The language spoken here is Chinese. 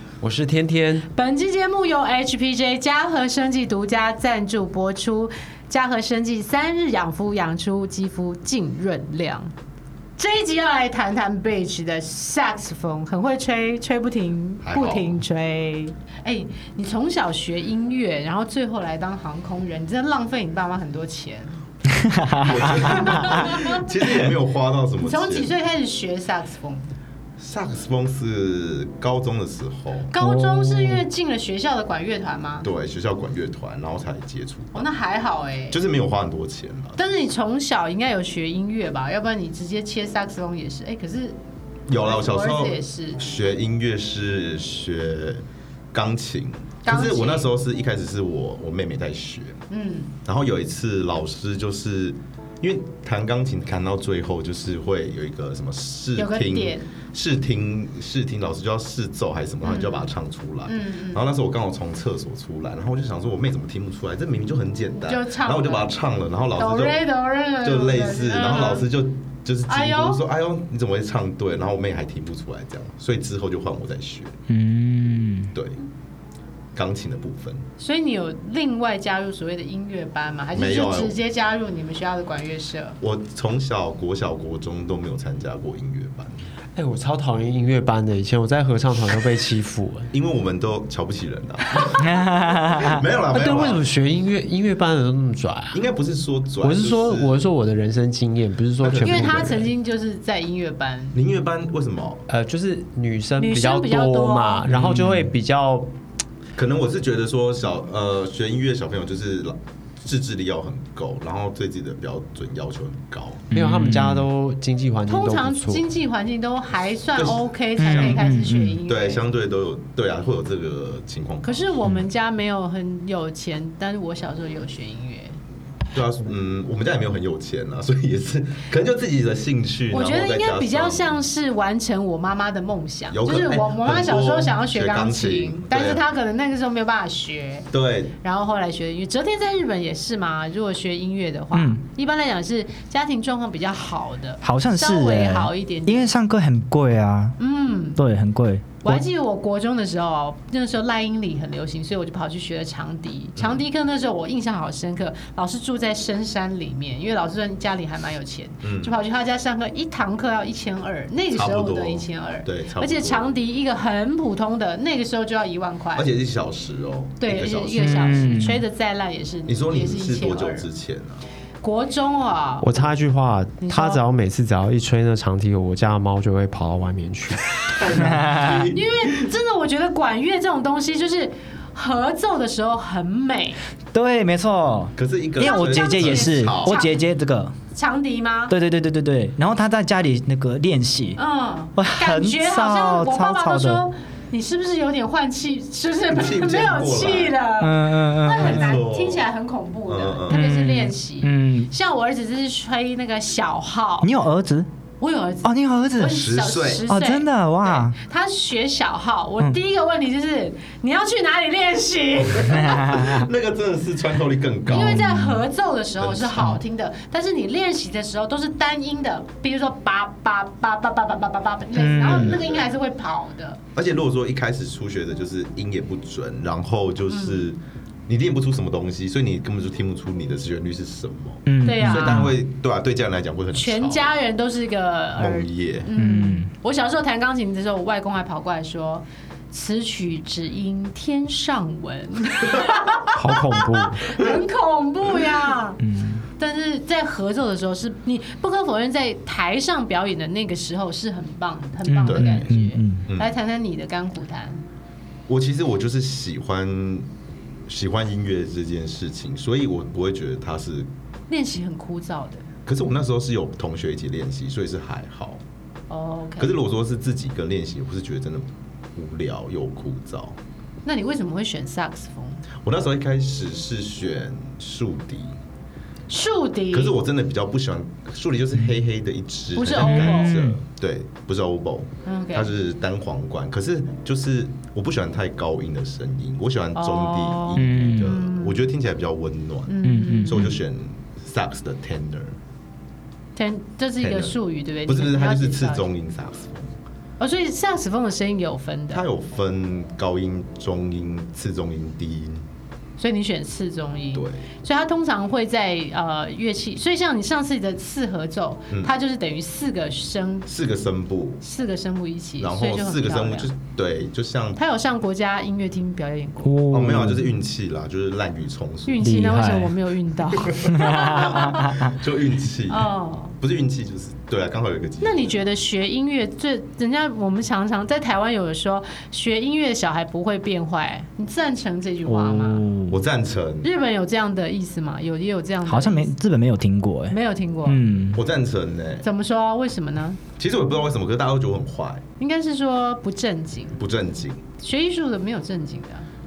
我是天天，本期节目由 HPJ 嘉禾生技独家赞助播出。嘉禾生技三日养肤养出肌肤净润亮。这一集要来谈谈 Beach 的萨克斯风，很会吹，吹不停，还好不停吹。哎、你从小学音乐，然后最后来当航空人，你真的浪费你爸妈很多 钱。其实也没有花到什么你钱。从几岁开始学萨克斯风？萨克斯风是高中的时候，高中是因为进了学校的管乐团吗？哦对学校管乐团，然后才接触，哦，那还好哎、就是没有花很多钱啦。但是你从小应该有学音乐吧？要不然你直接切萨克斯风也是。哎、可是有啦，我我小时候儿子也是学音乐是学钢琴，钢可琴是我那时候是一开始是我我妹妹在学，嗯，然后有一次老师就是。因为弹钢琴弹到最后，就是会有一个什么试有个听点，试听，试听，老师就要试奏还是什么，然后你就要把它唱出来。嗯嗯然后那时候我刚好从厕所出来，然后我就想说，我妹怎么听不出来？这明明就很简单。就唱了然后我就把它唱了，然后老哆师就瑞哆瑞，就类似，嗯然后老师就就是哎惊呦呼说：“哎呦，你怎么会唱对？”然后我妹还听不出来，这样，所以之后就换我在学嗯，对钢琴的部分。所以你有另外加入所谓的音乐班吗？还是没有就哎直接加入你们学校的管乐社？我从小国小国中都没有参加过音乐班，哎、我超讨厌音乐班的，以前我在合唱团都被欺负、哎因为我们都瞧不起人啊。 没有啦， 啊没对，有为什么啦，学音乐音乐班的都那么拽啊？应该不是说拽，我是说，就是我是说啊我的人生经验，不是说全部因的为人。他曾经就是在音乐班，你音乐班为什么？呃，就是女生女比生较比较多嘛，然后就会比较、可能我是觉得说小呃学音乐小朋友就是老自制力要很够，然后对自己的标准要求很高。没有他们家都经济环境通都常不错。经济环境都还算就是嗯 OK 才可以开始学音乐。对，相对都有对啊，会有这个情况。可是我们家没有很有钱，但是我小时候有学音乐。对啊，嗯，我们家也没有很有钱啊，所以也是可能就自己的兴趣。我觉然得后再应加该上比较像是完成我妈妈的梦想，有就可能是我哎我妈小时候想要学钢很 多学琴钢琴，但对是啊她可能那个时候没有办法学，对然后后来学音乐。哲天在日本也是嘛，如果学音乐的话，嗯一般来讲是家庭状况比较好的，好像是、稍微欸好一点因点。为上课很贵啊，嗯，对，很贵。我还我记得我国中的时候，哦那个时候赖英里很流行，所以我就跑去学了长笛。长笛课那时候我印象好深刻，老师住在深山里面，因为老师说家里还蛮有钱，嗯就跑去他家上课，一堂课要一千二，那个时候我的一千二，对，差不多而且长，笛一个很普通的，那个时候就要一万块而，且是小时哦，对，一而个且小一时。个小时，嗯吹的再烂也是，你说你也是是多久1200之前啊？国中啊，我插一句话你，说他只要每次只要一吹那长笛，我家的猫就会跑到外面去。因为真的我觉得管乐这种东西就是合奏的时候很美，对，没错，可是一个因人为我姐姐也是很吵，我姐姐这个，长笛吗？对对对对对对，然后她在家里那个练习，嗯哇，感觉好像我很吵爸爸都超吵的说你是不是有点换气，就是气不没见有过气嗯了，嗯那很嗯难没，错听起来很恐怖嗯的，嗯特别是练习。嗯，像我儿子就是吹那个小号嗯，你有儿子我有儿子，哦？你有儿我子小10岁10哦？真的哇，对他学小号，我嗯第一个问题就是、你要去哪里练习？那个真的是穿透力更高因。为在合奏的时候是好听的，但是你练习的时候都是单音的，比如说叭叭叭叭叭叭叭叭叭，类似嗯然后那个音还是会跑的。而且如果说一开始初学的就是音也不准，然后嗯就是你练不出什么东西，所以你根本就听不出你的旋律是什么。 嗯，对啊所以当然会对啊，对家人来讲会很吵全家人都是一个耳梦夜。嗯，我小时候弹钢琴的时候，我外公还跑过来说：“此曲只应天上 闻，好恐怖！很恐怖呀。”嗯但是在合奏的时候是，你不可否认，在台上表演的那个时候是很棒、很棒的嗯感觉。嗯嗯嗯来谈谈你的甘苦谈，我其实我就是喜欢喜欢音乐这件事情，所以我不会觉得它是。练习很枯燥的。可是我那时候是有同学一起练习，所以是还好。哦可是 OK，如果说是自己跟练习，我是觉得真的无聊又枯燥。那你为什么会选萨克斯风？我那时候一开始是选竖笛，竖笛。可是我真的比较不喜欢竖笛，就是黑黑的一支，不是很像甘 oboe 蔗，对，不是 oboe，嗯，OK 它是单簧管。可是就是我不喜欢太高音的声音，我喜欢中低音的，哦我觉得听起来比较温暖。嗯，嗯所以我就选 sax 的 tenor，天，这是一个 Tenor 术语，对不对？不是不你是，们它就是要介次绍一下中音 sax 风，哦，所以萨克斯风的声音有分它的，有分高音、中音、次中音、低音，所以你选次中音。对，所以它通常会在呃乐器，所以像你上次的四合奏，嗯它就是等于四个声四个声部，四个声部一起，然所以后就很四个声部漂亮就是对，就像他有上国家音乐厅表演过，哦哦没有啊，就是运气啦，就是滥竽充数，运气那厉害为什么我没有运 到？就运气，哦，不是运气就是对啊，刚好有一个机会。那你觉得学音乐最人家我们常常在台湾有的说学音乐的小孩不会变坏，你赞成这句话哦吗？我赞成，日本有这样的意思吗？有也有这样的意思，好像没日本没有听过哎、没有听过。嗯，我赞成呢、怎么说？为什么呢？其实我也不知道为什么，可是大家都觉得我很坏，应该是说不正经，不正经，学艺术的没有正经的。啊